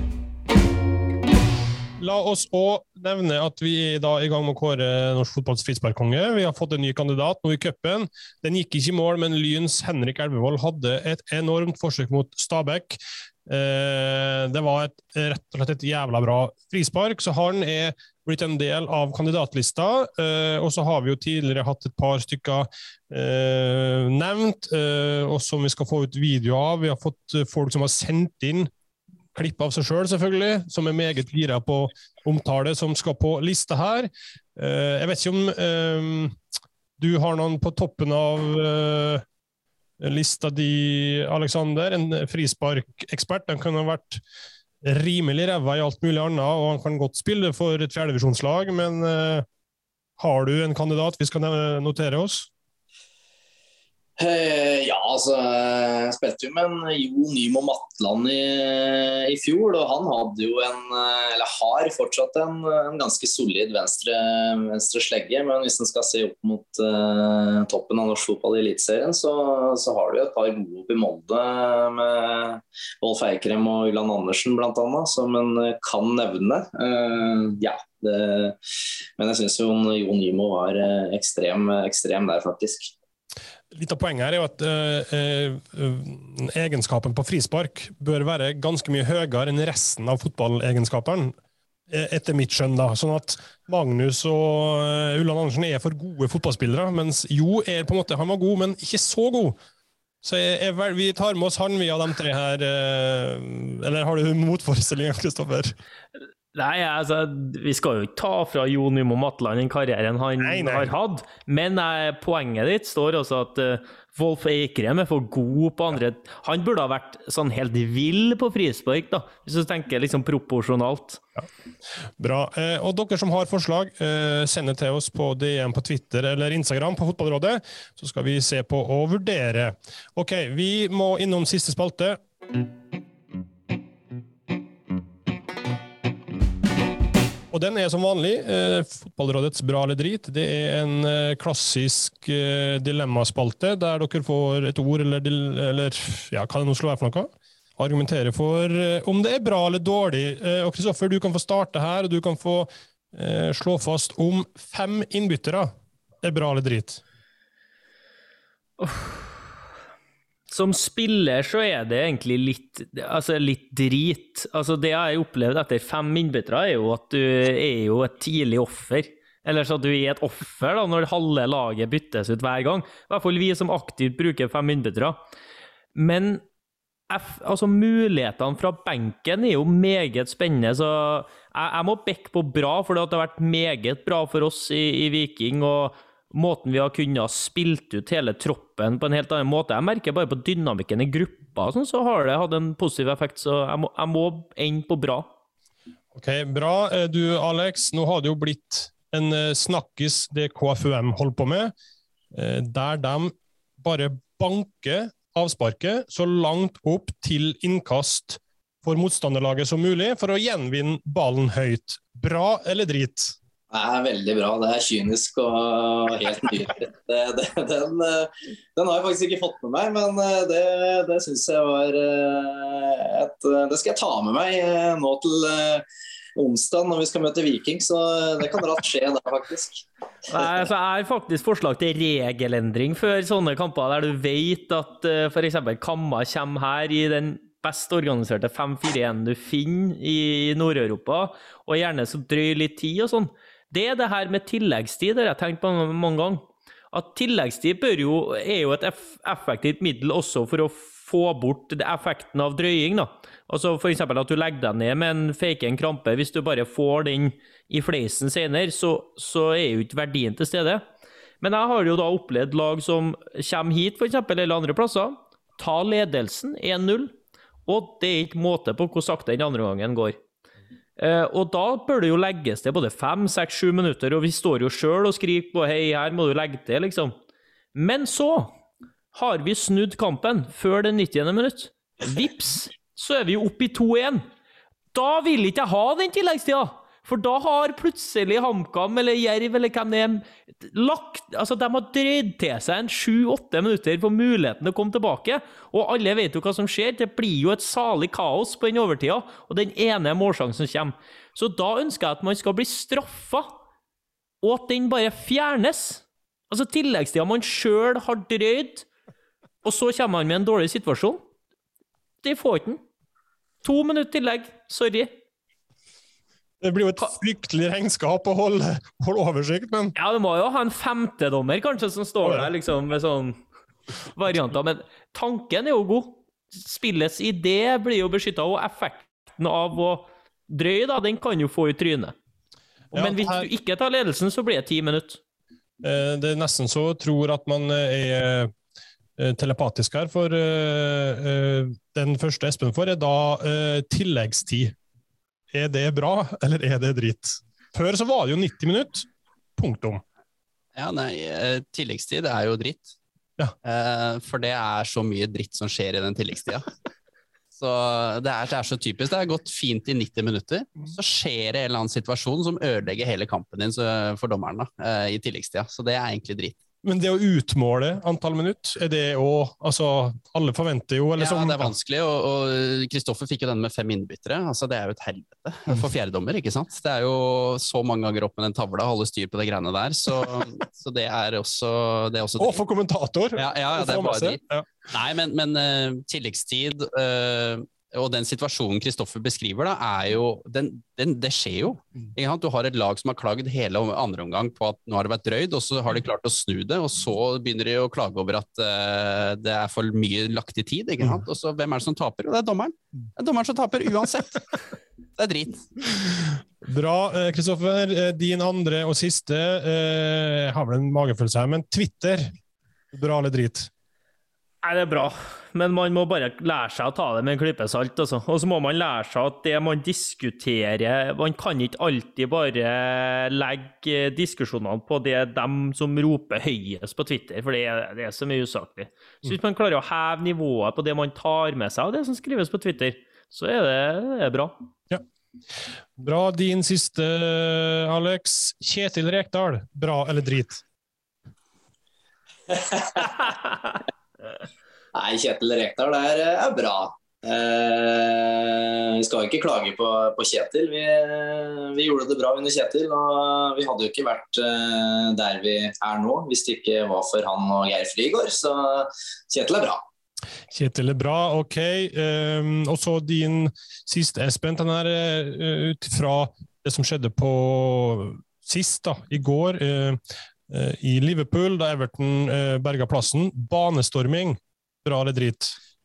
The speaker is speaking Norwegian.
La oss òg nevne at vi er da i gang med å kåre norsk fotballs frisparkkonge. Vi har fått en ny kandidat nå i cupen. Den gikk ikke i mål, men Lyns Henrik Elvevold hadde et enormt forsøk mot Stabæk. Eh, Det var et, rett og slett et jævla bra frispark, så han er blitt en del av kandidatlista. Eh, Og så har vi jo tidligere hatt et par stykker eh, nevnt, eh, og som vi skal få ut video av. Vi har fått folk som har sendt inn klipp av seg sjøl, selv, selvfølgelig, som er meget gira på omtale, som skal på lista her. Jeg vet ikke om du har noen på toppen av lista di, Aleksander, en frisparkekspert. Den kunne vært rimelig ræva i alt mulig annet, og han kan godt spille for et fjerdedivisjonslag, men eh, har du en kandidat vi skal notere oss? Eh, ja, altså Jeg spilte jo med en Jo Nymo Matland i, i fjor, og han hadde jo en eh, Eller har fortsatt en, en ganske solid venstre, venstre slegge. Men hvis en skal se opp mot uh, toppen av norsk fotball i Eliteserien, så, så har du et par gode opp i Molde med Wolf Eikrem og Ulland Andersen bl.a., som en kan nevne. Uh, ja, det, men jeg syns jo Jo Nymo var ekstrem, ekstrem der, faktisk. Litt av poenget her er jo at eh, eh, egenskapen på frispark bør være ganske mye høyere enn resten av fotballegenskapene, eh, etter mitt skjønn. da. Sånn at Magnus og eh, Ulland Andersen er for gode fotballspillere, mens Jo er på en måte, han var god, men ikke så god. Så jeg, jeg, vi tar med oss han via de tre her. eh, eller har du motforestillinger, Kristoffer? Nei, altså, vi skal jo ikke ta fra Jo Nymo Matland den karrieren han Nei, nei. har hatt, men eh, poenget ditt står også at eh, Wolf Eikrem er for god på andre Han burde ha vært sånn helt vill på frispark, da, hvis du tenker liksom proporsjonalt. Ja. Bra. Eh, og dere som har forslag, eh, send det til oss på DM på Twitter eller Instagram på Fotballrådet, så skal vi se på og vurdere. Ok, vi må innom siste spalte. Og den er som vanlig eh, Fotballrådets bra eller drit. Det er en eh, klassisk eh, dilemmaspalte der dere får et ord eller, eller ja, hva det nå skulle være for noe argumentere for eh, om det er bra eller dårlig. Eh, Og Kristoffer, du kan få starte her, og du kan få eh, slå fast om fem innbyttere er bra eller drit. Som spiller så er det egentlig litt, altså litt drit. Altså det jeg har opplevd etter fem innbyttere, er jo at du er jo et tidlig offer. Eller så at du er et offer da, når halve laget byttes ut hver gang. I hvert fall vi som aktivt bruker fem innbyttere. Men altså mulighetene fra benken er jo meget spennende, så jeg, jeg må bekke på bra, for det har vært meget bra for oss i, i Viking. og måten vi har kunnet spilt ut hele troppen på en helt annen måte. Jeg merker bare på dynamikken i gruppa, sånn, så har det hatt en positiv effekt. Så jeg må, må ende på bra. Ok, Bra. Eh, du Alex, nå har det jo blitt en eh, snakkis det KFUM holder på med, eh, der de bare banker avsparket så langt opp til innkast for motstanderlaget som mulig, for å gjenvinne ballen høyt. Bra eller drit? Det er veldig bra. Det er kynisk og helt nydelig. Den, den, har jeg faktisk ikke fått med meg, men eh, det, det syns jeg var eh, et Det skal jeg ta med meg eh, nå til onsdag når vi skal møte Viking, så det kan raskt skje der, faktisk. Nei, altså, jeg har faktisk forslag til regelendring før sånne kamper, der du vet at f.eks. Kamma kommer her i den best organiserte 5-4-1 du finner i Nord-Europa, og gjerne så drøy litt tid og sånn. Det er det her med tilleggstid, det har jeg tenkt på mange ganger. At tilleggstid jo, er jo et effektivt middel også for å få bort effekten av drøying. da. Altså F.eks. at du legger deg ned med en fake krampe. Hvis du bare får den i fleisen senere, så, så er jo ikke verdien til stede. Men jeg har jo da opplevd lag som kommer hit, f.eks., eller andre plasser, ta ledelsen 1-0, og det er ikke måte på hvor sakte den andre gangen går. Uh, og da bør det jo legges til både fem, seks, sju minutter, og vi står jo sjøl og skriker på 'hei, her må du legge til', liksom. Men så har vi snudd kampen før det 90. minutt. Vips, så er vi oppe i 2-1. Da vil ikke jeg ha den tilleggstida! For da har plutselig HamKam eller Jerv eller hvem det er, lagt Altså, de har drøyd til seg en sju-åtte minutter for muligheten til å komme tilbake. Og alle vet jo hva som skjer. Det blir jo et salig kaos på den overtida, og den ene målsjansen kommer. Så da ønsker jeg at man skal bli straffa, og at den bare fjernes. Altså tilleggstida man sjøl har drøyd, og så kommer man med en dårlig situasjon. Det får ikke den. To minutter tillegg. Sorry. Det blir jo et fryktelig regnskap å holde, holde oversikt, men Ja, du må jo ha en femtedommer, kanskje, som står der liksom med sånn varianter. Men tanken er jo god. Spillets idé blir jo beskytta, og effekten av å drøye, da, den kan jo få i trynet. Men hvis du ikke tar ledelsen, så blir det ti minutter. Eh, det er nesten så tror at man er eh, telepatisk her, for eh, den første Espen får, er da tilleggstid. Er det bra, eller er det dritt? Før så var det jo 90 minutter. Punktum. Ja, nei, eh, tilleggstid er jo dritt. Ja. Eh, for det er så mye dritt som skjer i den tilleggstida. Så det er, det er, så typisk. Det har gått fint i 90 minutter. Så skjer det en eller annen situasjon som ødelegger hele kampen din for dommeren da, eh, i tilleggstida. Så det er egentlig dritt. Men det å utmåle antall minutt, er det òg Altså, alle forventer jo Ja, som, det er vanskelig, og Kristoffer fikk jo denne med fem innbyttere. Altså, det er jo et helvete mm. for fjerdedommer, ikke sant. Det er jo så mange ganger opp med den tavla, holde styr på de greiene der, så, så det er også det er også Og for kommentator! Ja, ja, ja det er bare dritt. Ja. Nei, men, men uh, tilleggstid uh, og den situasjonen Kristoffer beskriver, da, er jo den, den, Det skjer jo. Mm. Du har et lag som har klagd hele andre omgang på at nå har det vært drøyd, og så har de klart å snu det, og så begynner de å klage over at uh, det er for mye lagt i tid. Mm. Og så Hvem er det som taper? Jo, det er dommeren. Det er dommeren som taper uansett. Det er drit. Bra, eh, Kristoffer. Eh, din andre og siste Jeg har vel en magefølelse her, men Twitter. Bra eller drit? Nei, det er bra, men man må bare lære seg å ta det med en klype salt. Altså. Og så må man lære seg at det man diskuterer Man kan ikke alltid bare legge diskusjonene på det dem som roper høyest på Twitter, for det er, det er så mye usaklig. Så hvis man klarer å heve nivået på det man tar med seg av det som skrives på Twitter, så er det, det er bra. Ja. Bra. Din siste, Alex. Kjetil Rekdal, bra eller drit? Nei, Kjetil Rekdal er, er bra. Eh, vi skal ikke klage på, på Kjetil. Vi, vi, gjorde det bra under Kjetil. Og vi hadde jo ikke vært eh, der vi er nå hvis det ikke var for han og Geir Frigård. Så Kjetil er bra. Kjetil er bra, OK. Um, og så din siste, Espen. Den er uh, ut fra det som skjedde på sist, da, i går, uh, i Liverpool, da Everton uh, berga plassen. Banestorming, bra eller drit?